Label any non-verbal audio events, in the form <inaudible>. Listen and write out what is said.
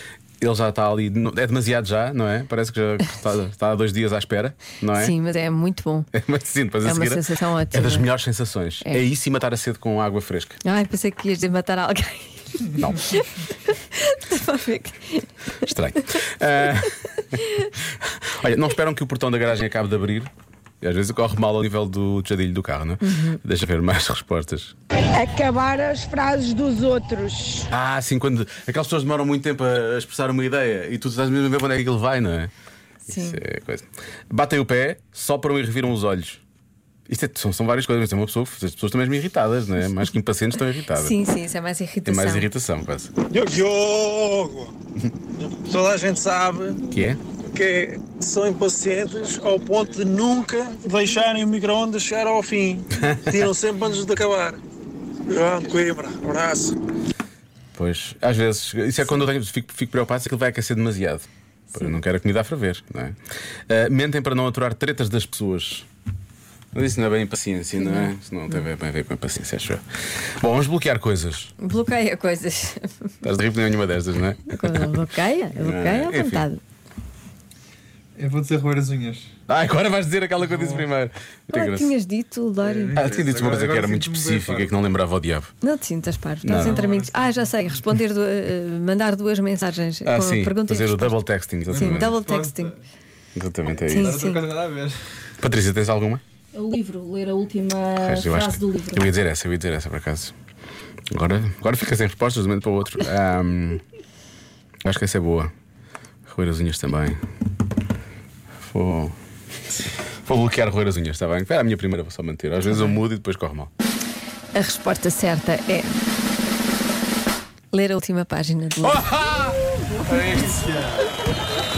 ele já está ali. não- É demasiado já, não é? Parece que já está, está há dois dias à espera, não é? Sim, mas é muito bom. <laughs> É, mas sim, depois a É uma seguir sensação É ótima. das melhores sensações. É, isso e matar a sede com água fresca. Ai, pensei que ias dizer matar alguém. <laughs> Não, Estava a ver que- estranho. Ah, <laughs> Olha, não esperam que o portão da garagem acabe de abrir. E Às vezes corre mal ao nível do tejadilho do carro, não é? Deixa ver mais <laughs> respostas. Acabar É as frases dos outros. Ah, sim, quando aquelas pessoas demoram muito tempo a a expressar uma ideia e tu estás mesmo a ver para onde é que ele vai, não é? Sim. Isso é coisa. Batem o pé, sopram e reviram os olhos. Isto é- são, são várias coisas, mas é uma pessoa, as pessoas estão mesmo irritadas, não é? Mais que impacientes estão irritadas. Sim, sim, isso é mais Tem irritação. mais irritação, quase. Diogo, Diogo! Toda a gente sabe Que é? que são impacientes ao ponto de nunca deixarem o micro-ondas chegar ao fim. Tiram sempre antes de acabar. João de Coimbra, abraço. Pois, às vezes, isso é quando eu tenho- fico, fico preocupado se aquilo vai aquecer demasiado. Pois, eu não quero a comida a ferver, não é? Ah, mentem para não aturar tretas das pessoas. Mas isso não é bem impaciência, não é? Isso não tem bem bem a ver com impaciência, acho eu. Bom, vamos bloquear coisas. Bloqueia <laughs> coisas. Estás de rir por nenhuma destas, não é? bloqueia, bloqueia à Enfim. é vontade. Eu vou dizer roer as unhas. Ah, agora vais dizer aquela que eu disse primeiro. Muito Ah, engraçado. tinhas dito, Lório. Ah, tinha dito uma coisa que Agora era muito sinto-me bem, específica, pá. que não lembrava o diabo. Não te sintas parvo, Não, nós não. entre amigos. Ah, já sei, responder, du- eh, mandar duas mensagens Ah, com sim, pergunta e fazer o resposta. double texting. é? Exatamente, Sim, double texting. Exatamente é Sim. isso. Agora estou com nada a <laughs> ver. Patrícia, tens alguma? O livro, ler a última Pois, eu, acho frase que- do livro. eu ia dizer essa, eu ia dizer essa por acaso. Agora, agora fica sem respostas de um momento para o outro. Ahm, acho que essa é boa. Roer as unhas também. Vou. Vou bloquear roer as unhas, está bem? Era a minha primeira, vou só manter. Às vezes eu mudo e depois corre mal. A resposta certa é. Ler a última página do Ah, livro.